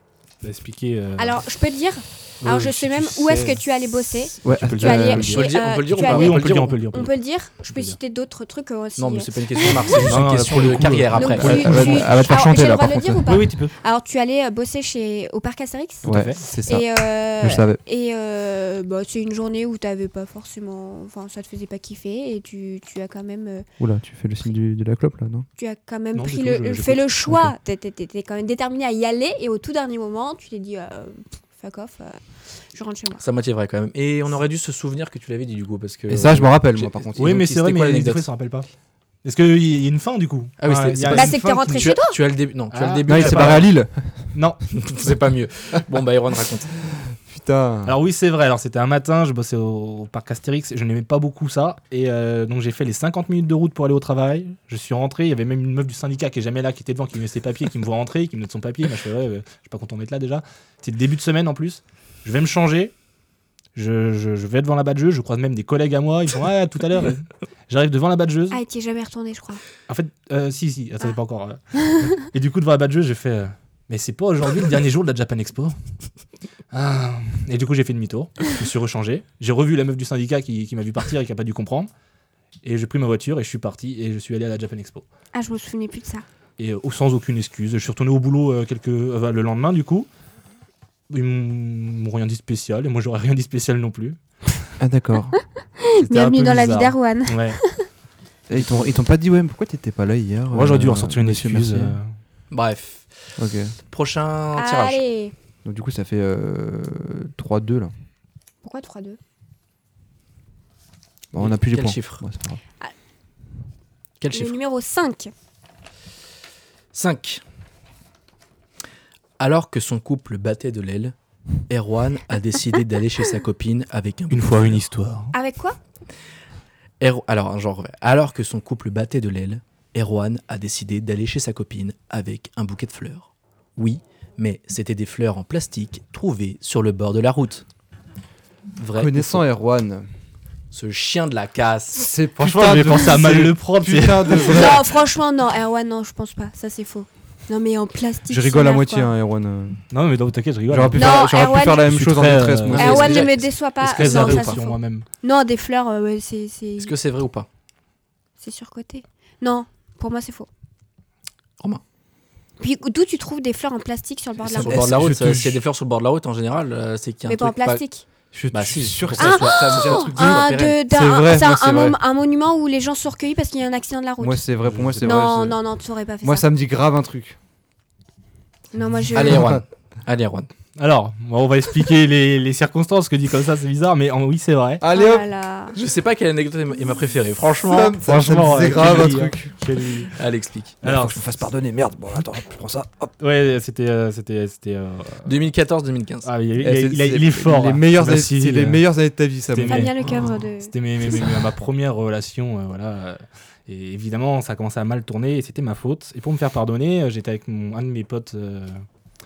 expliquer. euh, Alors, je peux te dire Ah, Alors, je sais même où est-ce que tu allais bosser. Ouais, Tu peux le Tu Euh, allais on peut chez, le dire- on euh, peut le dire tu ou pas allais- Oui, on on peut peut le dire, on on peut le dire. On peut le dire. Je peux dire. citer d'autres trucs euh, aussi. Non, mais c'est pas une question de marque, c'est juste Non, une non, question pour le de coup, carrière Donc, après. tu- Ouais, tu- elle va- elle va te faire alors, chanter, j'ai le là, droit par de le dire contre. ou pas Oui, oui, tu peux. Alors, tu allais euh, bosser chez au parc Astérix à Ouais, fait. c'est ça. Et, euh, Je savais. et euh, bah, c'est une journée où t'avais pas forcément, enfin ça te faisait pas kiffer et tu, tu as quand même, euh, Oula, tu fais le signe du- de la clope là, non tu as quand même Non, pris du tout, le, je- le- j'écoute. fait le choix. T'es- t'es- T'étais quand même déterminé à y aller et au tout dernier moment, tu t'es dit euh, pff, fuck off, euh, je rentre chez moi. Ça moitié vrai quand même. Et on aurait dû se souvenir que tu l'avais dit du coup parce que. Et ça, je m'en rappelle, j'ai- moi, par contre. Et Oui, donc, mais c'était c'est vrai, quoi mais les l'anecdote fois, ils ne s'en rappellent pas. Est-ce qu'il y a une fin, du coup Ah oui, c'est- il y c'est a pas- une Bah, c'est que fin t'es qui- rentré tu, chez as, toi. tu as le début. Non, tu as Ah. le début. Non, il t'as s'est pas- barré à Lille. Non. c'est pas mieux. Bon, bah, Iron raconte. Putain. Alors oui, c'est vrai. Alors c'était un matin, je bossais au, au parc Astérix, je n'aimais pas beaucoup ça. Et euh, donc j'ai fait les 50 minutes de route pour aller au travail. Je suis rentré, il y avait même une meuf du syndicat qui est jamais là, qui était devant, qui me met ses papiers, qui me voit rentrer, qui me donne son papier. Moi, je fais, ouais, euh, je suis pas content d'être là déjà. C'était le début de semaine en plus. Je vais me changer. Je, je- je vais devant la badgeuse, je croise même des collègues à moi, ils font ouais, tout à l'heure. J'arrive devant la badgeuse. Ah, et t'y es jamais retourné, je crois. En fait, euh, si, si, attendez pas encore. euh. Et du coup, devant la badgeuse, j'ai fait euh, Mais c'est pas aujourd'hui le dernier jour de la Japan Expo Ah. Et du coup, j'ai fait demi-tour, je me suis rechangé. J'ai revu la meuf du syndicat qui, qui m'a vu partir et qui a pas dû comprendre. Et j'ai pris ma voiture et je suis parti et je suis allé à la Japan Expo. Ah, je me souvenais plus de ça. Et euh, sans aucune excuse. Je suis retourné au boulot euh, quelques, euh, le lendemain, du coup. Ils m'ont m'ont rien dit de spécial et moi, j'aurais rien dit de spécial non plus. Ah, d'accord. C'était un Bienvenue peu dans la vie bizarre. d'Arwan. Ouais. Et Ils t'ont ils t'ont pas dit, ouais, mais pourquoi t'étais pas là hier Moi, j'aurais dû euh, en sortir une monsieur, excuse. merci. euh, Bref. Ok. Prochain tirage. Allez, Donc, du coup, ça fait euh, 3-2 là. pourquoi 3-2 Bon, on a plus les Quel points. chiffre Ouais, c'est pas grave. Quel Le chiffre numéro 5. 5. Alors que son couple battait de l'aile, Erwan a décidé d'aller chez sa copine avec un. Une fois, une histoire. Avec quoi Er- Alors, un genre. Alors que son couple battait de l'aile, Erwan a décidé d'aller chez sa copine avec un bouquet de fleurs. Oui, mais c'était des fleurs en plastique trouvées sur le bord de la route. Vrai. ou Connaissant faux Erwan. Ce chien de la casse. C'est Franchement, j'ai pensé à mal le prendre. c'est- Putain de vrai. Non, franchement, non, Erwan, non, je pense pas. Ça, c'est faux. Non, mais en plastique. Je c'est rigole à naze, moitié, quoi. hein, Erwan. euh. Non, mais dans t'inquiète, je rigole. J'aurais pu, Non, faire, j'aurais pu Erwan- faire la Je même suis chose en très, détresse. euh, moi. Ah, Erwan, Est-ce ne que- me déçois pas. est-ce qu'elles Non, arrivent ça, ou pas c'est sur faux. moi-même. Non, des fleurs, euh, ouais, c'est c'est- Est-ce que c'est vrai ou pas c'est surcoté. Non, pour moi, c'est faux. Romain. Puis d'où tu trouves des fleurs en plastique sur le bord de la Sur le route bord de la Est-ce que route, euh, je te- s'il y a des fleurs sur le bord de la route en général, euh, c'est qu'il y a un Mais pas en truc pas- plastique. Je Bah je suis si, sûr que Ah. pour ça ça soit- ça soit un truc de- Un, repéré. de- d'un- C'est vrai, c'est un, moi, c'est un vrai. mom- un monument où les gens sont recueillis parce qu'il y a un accident de la route. Moi, c'est vrai. Pour moi, c'est vrai. non, c'est- non, non, tu aurais pas fait Moi, ça. ça me dit grave un truc. Non, moi, je... Oh Allez, Erwan. Allez, Erwan. Alors, on va expliquer les, les circonstances, parce que dit comme ça, c'est bizarre, mais en- oui, c'est vrai. Allez Oh hop là là. Je sais pas quelle anecdote est ma- est ma préférée. Franchement, ça, me- ça, franchement, c'est euh, grave un quel délire. truc. Quel- elle explique. Alors, Alors, que je me fasse pardonner, merde. Bon, attends, je prends ça. Hop. ouais, c'était. euh, c'était, c'était euh, 2014-2015. Ah, il, il- Eh, c'est- il- il- il- il c'est est fort. Les hein. meilleures années, Merci, c'est euh, les meilleures années de ta vie, ça. c'était mon mes- gars. Fabien Lecœuvre de. C'était mes- mes- mes- ma première relation, euh, voilà. euh, Et évidemment, ça a commencé à mal tourner et c'était ma faute. Et pour me faire pardonner, euh, j'étais avec mon, un de mes potes, euh,